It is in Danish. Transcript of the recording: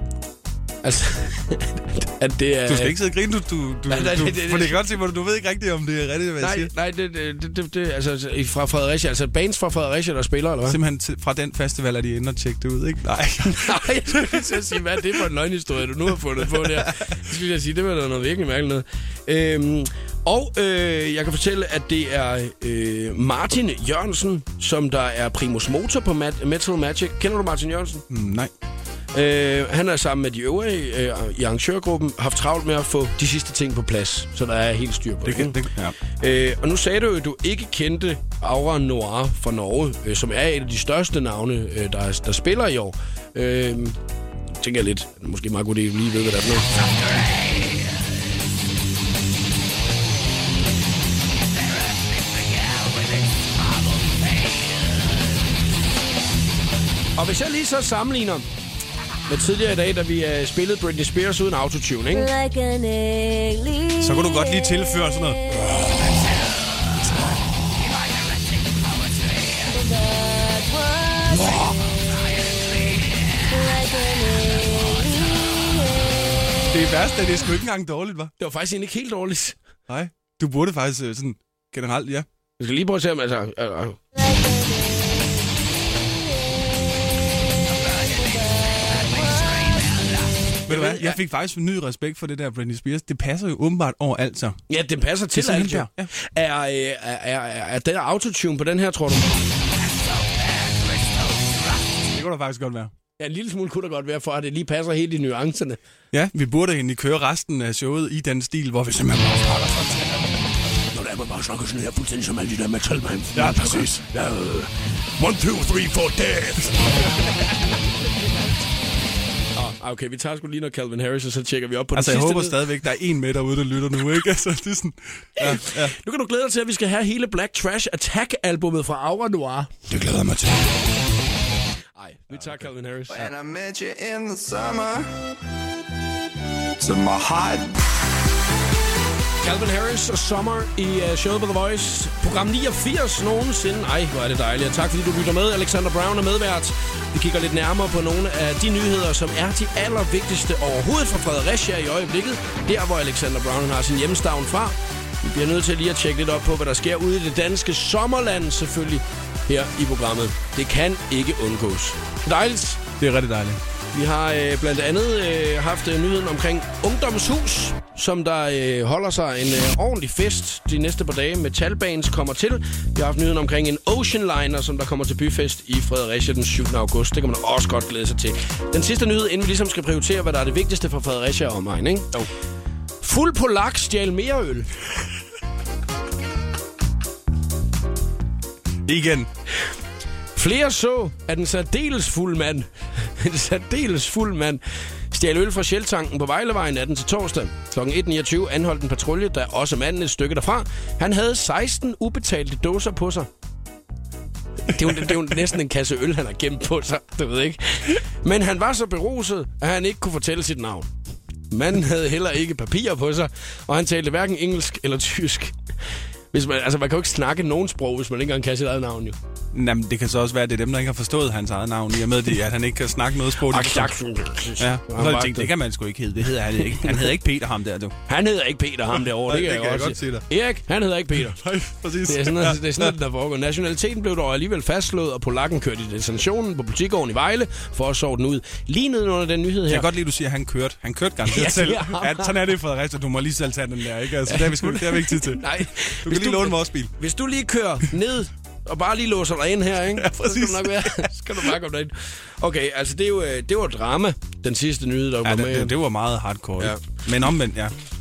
Altså, at det er... Du skal ikke sidde og grine, du, du, du, Øh, Nej, nej, du det- det- for det kan godt se, hvor du, du ved ikke rigtigt, om det er rigtigt, hvad jeg Nej, siger. nej, det, det, det- det, det, altså i- fra Fredericia, altså bands fra Fredericia, der spiller, eller hvad? Simpelthen til, fra den festival er de inde og tjekke det ud, ikke? Nej. Nej, jeg skulle lige til at sige, hvad er det for en løgnhistorie, du nu har fundet på der? Det skulle jeg sige, det var da noget virkelig mærkeligt noget. Øhm, og øh, jeg kan fortælle, at det er øh, Martin Jørgensen, som der er primus motor på Mat- Metal Magic. Kender du Martin Jørgensen? Mm, nej. Øh, han har sammen med de øvrige øh, i arrangørgruppen haft travlt med at få de sidste ting på plads, så der er helt styr på Det kan, det, ja. Øh, og nu sagde du jo, at du ikke kendte Aura Noir fra Norge, øh, som er et af de største navne, øh, der, der spiller i år. Øh, tænker jeg lidt, at det måske er meget godt, at I lige ved, hvad der er for noget. Og hvis jeg lige så sammenligner med tidligere i dag, da vi øh, spillede Britney Spears uden autotune, ikke? Like an alien. Så kunne du godt lige tilføre sådan noget. Det er værst, at det er sgu ikke engang dårligt, var. Det var faktisk egentlig ikke helt dårligt. Nej. Du burde faktisk øh, sådan generelt, ja. Jeg skal lige prøve at se, om altså... Øh, øh, Ved du hvad, jeg fik faktisk ny respekt for det der Britney Spears. Det passer jo åbenbart overalt, så. Ja, den passer til sådan alt, der. jo. Er, øh, er, er, er, er den autotune på den her, tror du? Det kunne da faktisk godt være. Ja, en lille smule kunne der godt være, for at det lige passer helt i nuancerne. Ja, vi burde egentlig køre resten af showet i den stil, hvor vi simpelthen bare snakker sådan. Når der er bare snakker sådan her, fuldstændig som alle de der metalbands. Ja, præcis. Ja, øh, one, two, three, four, dance! Ah, okay, vi tager sgu lige noget Calvin Harris, og så tjekker vi op på Altså, den jeg sidste. håber led. stadigvæk, der er en med derude, der lytter nu, ikke? Altså, det er sådan... Ja, ja. Nu kan du glæde dig til, at vi skal have hele Black Trash Attack-albummet fra Aura Noir. Det glæder jeg mig til. Nej, vi tager Calvin Harris. And I met you in the summer. To my heart. Calvin Harris og Summer i uh, showet på The Voice. Program 89 nogensinde. Ej, hvor er det dejligt. Og tak fordi du lytter med. Alexander Brown er medvært. Vi kigger lidt nærmere på nogle af de nyheder, som er de allervigtigste overhovedet for Fredericia i øjeblikket. Der, hvor Alexander Brown har sin hjemstavn fra. Vi bliver nødt til lige at tjekke lidt op på, hvad der sker ude i det danske sommerland selvfølgelig her i programmet. Det kan ikke undgås. Dejligt. Det er rigtig dejligt. Vi har øh, blandt andet øh, haft øh, nyheden omkring Ungdomshus, som der øh, holder sig en øh, ordentlig fest de næste par dage. Metalbands kommer til. Vi har haft nyheden omkring en Oceanliner, som der kommer til byfest i Fredericia den 7. august. Det kan man også godt glæde sig til. Den sidste nyhed, inden vi ligesom skal prioritere, hvad der er det vigtigste for Fredericia og omegn, ikke? Jo. Fuld på laks stjal mere øl. Igen. Flere så, at en særdeles fuld mand, en særdeles fuld mand, stjal øl fra Sjeltanken på Vejlevejen 18 til torsdag. Kl. 1.29 anholdt en patrulje, der også manden et stykke derfra. Han havde 16 ubetalte dåser på sig. Det er, jo, det er jo næsten en kasse øl, han har gemt på sig, du ved ikke. Men han var så beruset, at han ikke kunne fortælle sit navn. Manden havde heller ikke papirer på sig, og han talte hverken engelsk eller tysk. Hvis man, altså, man kan jo ikke snakke nogen sprog, hvis man ikke engang kan sit eget navn, jo. Jamen, det kan så også være, at det er dem, der ikke har forstået hans eget navn, i og med, det, at han ikke kan snakke noget sprog. de Og forstår. tak. Ja, så Han, har jeg var- tænkt, det kan man sgu ikke hedde. Det hedder han ikke. Han hedder ikke Peter, ham der, du. han hedder ikke Peter, ham derovre. Nej, Det, kan jeg, godt sige dig. Erik, han hedder ikke Peter. Nej, præcis. Det er sådan, noget, det er sådan noget, der foregår. Nationaliteten blev dog alligevel fastslået, og polakken kørte i detentionen på butikgården i Vejle for at sove den ud. Lige nedenunder den nyhed Jeg her. kan godt lide, at du siger, at han kørte. Han kørte garanteret Ja, ja, selv. det har Ja, sådan er det, Fredericia. Du må lige selv tage den der, ikke? Altså, det har vi, sgu, det har vi ikke tid til. Nej. Du Hvis kan lige du- låne vores bil. Hvis du lige kører ned og bare lige låser dig ind her, ikke? Ja, Så skal præcis. du nok være. Så skal du bare komme derind. Okay, altså det, er jo, øh, det var drama, den sidste nyhed, der var Ja, med. det, det, det var meget hardcore. Ja. Ja. Men omvendt, ja.